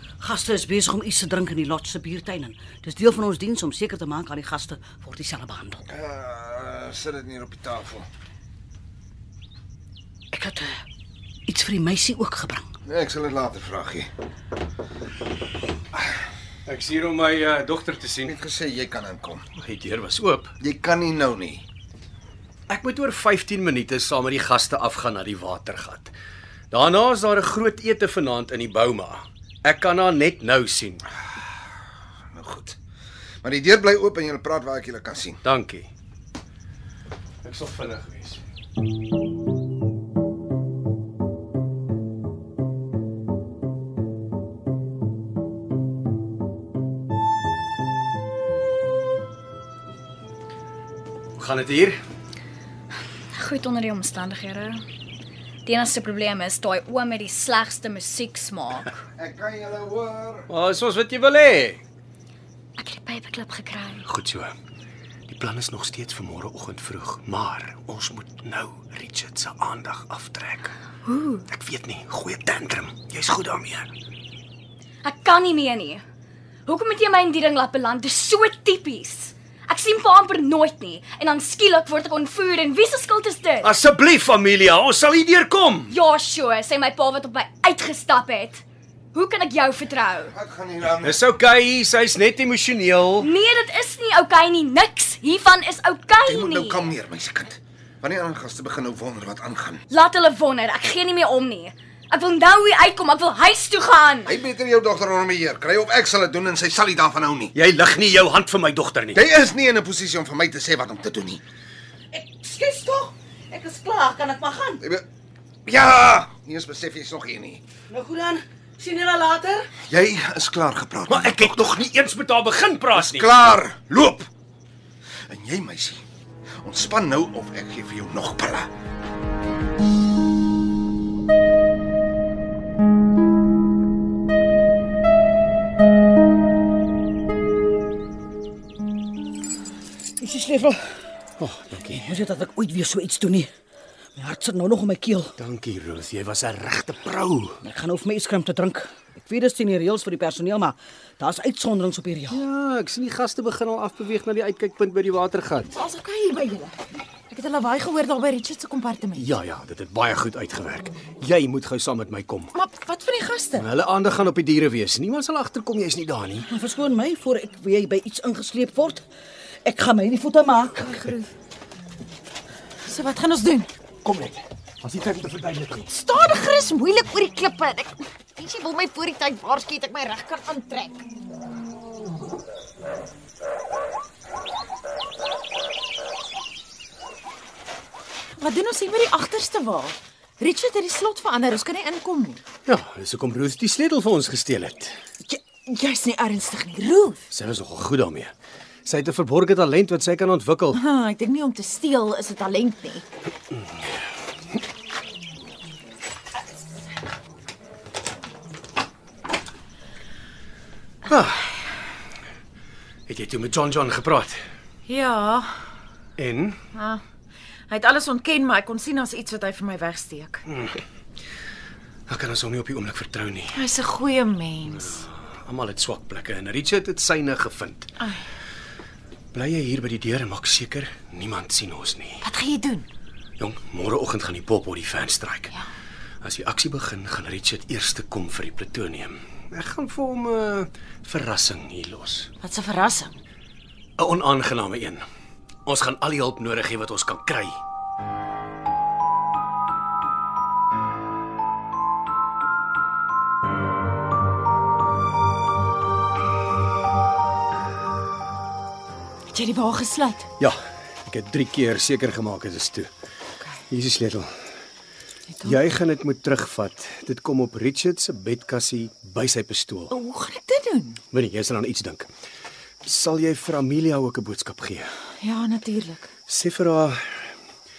gaste is besig om iets te drink in die lodge se buurtuin en dis deel van ons diens om seker te maak al die gaste word dieselfde behandel. Uh, sit dit nie op die tafel. Ek het uh, iets vir die meisie ook gebring. Nee, ek sal dit later vra gee. Ek is hier om my uh, dogter te Ek sien. het gesê jy kan inkom. Die deur was oop. Jy kan nie nou nie. Ek moet oor 15 minute saam met die gaste afgaan na die watergat. Daarna is daar 'n groot ete vanaand in die Bouma. Ek kan haar net nou sien. Nou goed. Maar die deur bly oop en jy praat waar ek julle kan sien. Dankie. Ek sal vinnig wees. Hoe gaan dit hier? Goed onder die omstandighede. Die enigste probleem is daai oom met die slegste musieksmaak. Ek kan julle hoor. Maar is ons wat jy wil hê. Ek het die paperklip gekry. Goed so. Die plan is nog steeds vir môreoggend vroeg, maar ons moet nou Richard se aandag aftrek. Hoe? Ek weet nie, goeie tantrum. Jy's goed daarmee. Ek kan nie meer nie. Hoekom het jy my in die ding laat beland? Dis so tipies. Ek sien vir amper nooit nie en dan skielik word ek ontvoer en wie se skuld is dit? Asseblief, Amelia, ons sal hier deurkom. Ja, sure, sê my pa wat op my uitgestap het. Hoe kan ek jou vertrou? Ek gaan hier aan. Dis okay, sy's net emosioneel. Nee, dit is nie oukei okay nie. Niks hiervan is oukei Jy okay moet nou nie. kalmeer, my se kind. Wanneer ander gaste begin nou wonder wat aangaan. Laat hulle wonder. Ek gee nie meer om nie. Ek wil nou hier uitkom. Ek wil huis toe gaan. Hy beter jou dogter onder beheer kry of ek sal dit doen en sy sal nie daarvan hou nie. Jy lig nie jou hand vir my dogter nie. Jy is nie in 'n posisie om vir my te sê wat om te doen nie. Skus tog. Ek is klaar, kan ek maar gaan. Jy be- Ja, nie eens besef jy's nog hier nie. Nou goed dan. Sien julle later. Jy is klaar gepraat. Maar ek het nog nie eens met haar begin praat nie. klaar. Loop. En jy meisie, ontspan nou of ek gee vir jou nog pille. Dis die sleutel. Dankie. Moet dit dat ek ooit weer so iets doen nie. My hart sit nou nog in my keel. Dankie, Rose. Jy was 'n regte vrou. Ek gaan hoef my yskrem te drink. Ek weet dis teen die reëls vir die personeel, maar daar's uitsonderings op hierdie. Ja, ek sien die gaste begin al afbeweeg na die uitkykpunt by die watergat. Ons is okay hier by julle. Ek het hulle waai gehoor daar by Richard se kompartement. Ja ja, dit het baie goed uitgewerk. Jy moet gou saam met my kom. Maar wat van die gaste? Hulle aandag gaan op die diere wees. Niemand sal agterkom jy's nie daar nie. Maar Ja, verskoon my voor ek weer by iets ingesleep word. Ek gaan my nie voete maak. So wat gaan ons doen? Kom net. As jy tyd om te verduidelik nie. Stadig gerus, moeilik oor die klippe. Ek dink jy wil my voor die tyd waarsku dat ek my reg kan aantrek. Wat doen ons hier by die agterste wal? Richard het die slot verander, ons kan nie inkom nie. Ja, dis hoekom Ruth die sleutel vir ons gesteel het. Jy, jy's nie ernstig nie, Roof. Sy was nogal goed daarmee. Sy het 'n verborgde talent wat sy kan ontwikkel. Ha, ek dink nie om te steel is 'n talent nie. Het jy toe met John John gepraat? Ja, En ah, hy het alles ontken, maar ek kon sien daar's iets wat hy vir my wegsteek. ek kan ons hom nie op die oomblik vertrou nie. Hy's 'n goeie mens. Almal het swak plekke en Richard het syne gevind. Ai. Bly jy hier by die deur en maak seker niemand sien ons nie. Wat gaan jy doen? Jong, môreoggend gaan die pop op die fan stryk. Ja. As die aksie begin, gaan Richard eers te kom vir die plutonium. Ek gaan vir hom eh, 'n verrassing hier los. Wat 'n verrassing. 'n Onaangename een. Ons gaan al die hulp nodig hê wat ons kan kry. Het jy die wa gesluit? Ja, ek het 3 keer seker gemaak dit is toe. Hier is die sleutel. Jy gaan dit moet terugvat. Dit kom op Richard se bedkassie by sy pistool. Hoe gaan ek dit doen? Moenie jy sal aan iets dink. Sal jy vir Amelia ook 'n boodskap gee? Ja, natuurlik. Sê vir haar